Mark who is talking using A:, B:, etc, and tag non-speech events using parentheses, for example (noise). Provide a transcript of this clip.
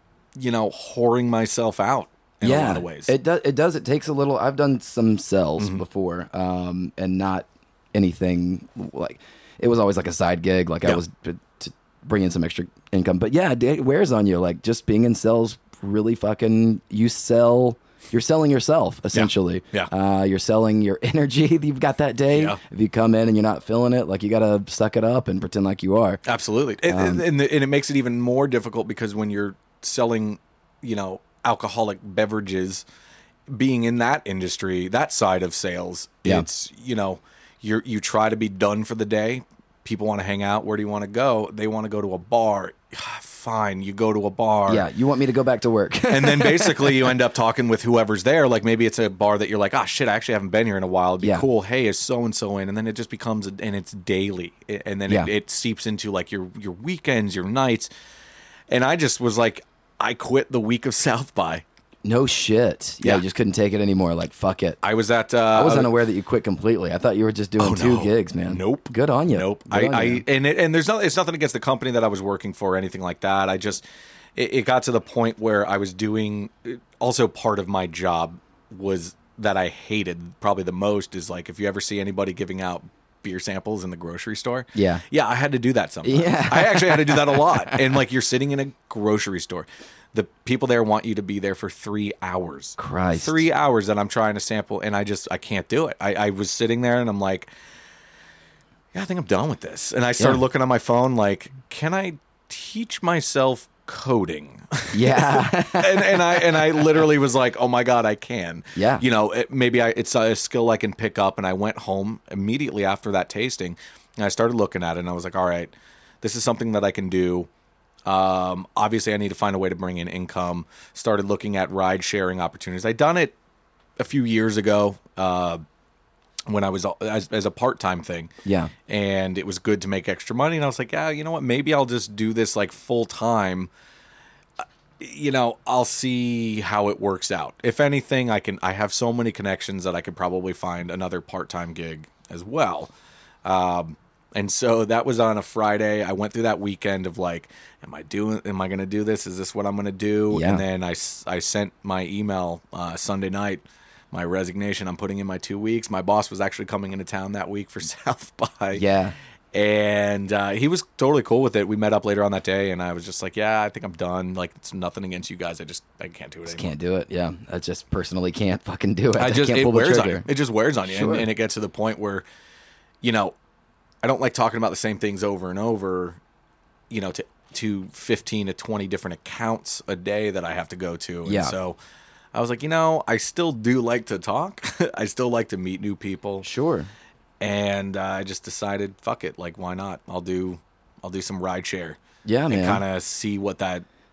A: you know, whoring myself out in
B: yeah
A: a lot of ways.
B: it does it does it takes a little i've done some cells before um and not anything like it was always like a side gig like i
A: Yeah.
B: was to to bring in some extra income but yeah it wears on you like just being in cells really fucking you sell you're selling yourself essentially
A: Yeah.
B: Uh, you're selling your (laughs) energy that you've got that day
A: Yeah.
B: if you come in and you're not feeling it like you gotta suck it up and pretend like you are
A: Absolutely, and, and-
B: Um,
A: and, the- and it makes it even more difficult because when you're selling, you know, alcoholic beverages, being in that industry, that side of sales,
B: Yeah.
A: it's you know, you you try to be done for the day. People want to hang out. Where do you want to go? They want to go to a bar. (sighs) Fine, you go to a bar.
B: Yeah, you want me to go back to
A: (laughs)
B: work.
A: and then basically you end up talking with whoever's there. Like maybe it's a bar that you're like, ah, shit, I actually haven't been here in a while. It'd be
B: Yeah.
A: cool. Hey, is so and so in? And then it just becomes, and it's daily, and then
B: Yeah.
A: it, it seeps into like your your weekends, your nights. And I just was like, I quit the week of South by.
B: no shit. Yeah,
A: Yeah.
B: you just couldn't take it anymore. Like, fuck it.
A: I was at. Uh, Oh,
B: I was unaware that you quit completely. I thought you were just doing two
A: no.
B: gigs, man.
A: Nope.
B: Good on you.
A: Nope.
B: Good
A: I,
B: on you.
A: I and it, and there's no it's nothing against the company that I was working for or anything like that. I just it, it got to the point where I was doing also part of my job was that I hated probably the most is like if you ever see anybody giving out beer samples in the grocery store.
B: Yeah.
A: Yeah, I had to do that sometimes.
B: Yeah.
A: I actually had
B: (laughs)
A: to do that a lot. And like you're sitting in a grocery store. The people there want you to be there for three hours.
B: Christ.
A: Three hours that I'm trying to sample and I just I can't do it. I, I was sitting there and I'm like, yeah, I think I'm done with this. And I started
B: Yeah.
A: looking on my phone, like, can I teach myself coding.
B: (laughs)
A: (laughs)
B: Yeah.
A: and, and I and I literally was like, oh my god, I can.
B: Yeah.
A: You know, it, maybe I, it's a skill I can pick up. And I went home immediately after that tasting, and I started looking at it, and I was like, all right, this is something that I can do. Um, obviously, I need to find a way to bring in income. Started looking at ride sharing opportunities. I'd done it a few years ago uh, when I was as, as a part time thing
B: yeah.
A: and it was good to make extra money. And I was like, yeah, you know what? Maybe I'll just do this like full time. Uh, You know, I'll see how it works out. If anything, I can. I have so many connections that I could probably find another part time gig as well. Um, and so that was on a Friday. I went through that weekend of like, am I doing? Am I going to do this? Is this what I'm going to do?
B: Yeah.
A: And then I, s- I sent my email uh, Sunday night, my resignation. I'm putting in my two weeks. My boss was actually coming into town that week for (laughs) South by.
B: Yeah.
A: And uh, he was totally cool with it. We met up later on that day, and I was just like, "Yeah, I think I'm done. Like, it's nothing against you guys. I just I can't do it anymore.
B: Can't do it. Yeah. I just personally can't fucking do it.
A: I just
B: can't
A: it
B: pull the
A: wears on
B: trigger.
A: you. It just wears on you,
B: Sure.
A: and, and it gets to the point where, you know, I don't like talking about the same things over and over. You know, to to fifteen to twenty different accounts a day that I have to go to, and
B: Yeah.
A: so I was like, you know, I still do like to talk. (laughs) I still like to meet new people,
B: Sure.
A: and uh, I just decided, fuck it, like why not? I'll do I'll do some ride share,
B: Yeah,
A: and
B: man.
A: kind of see what that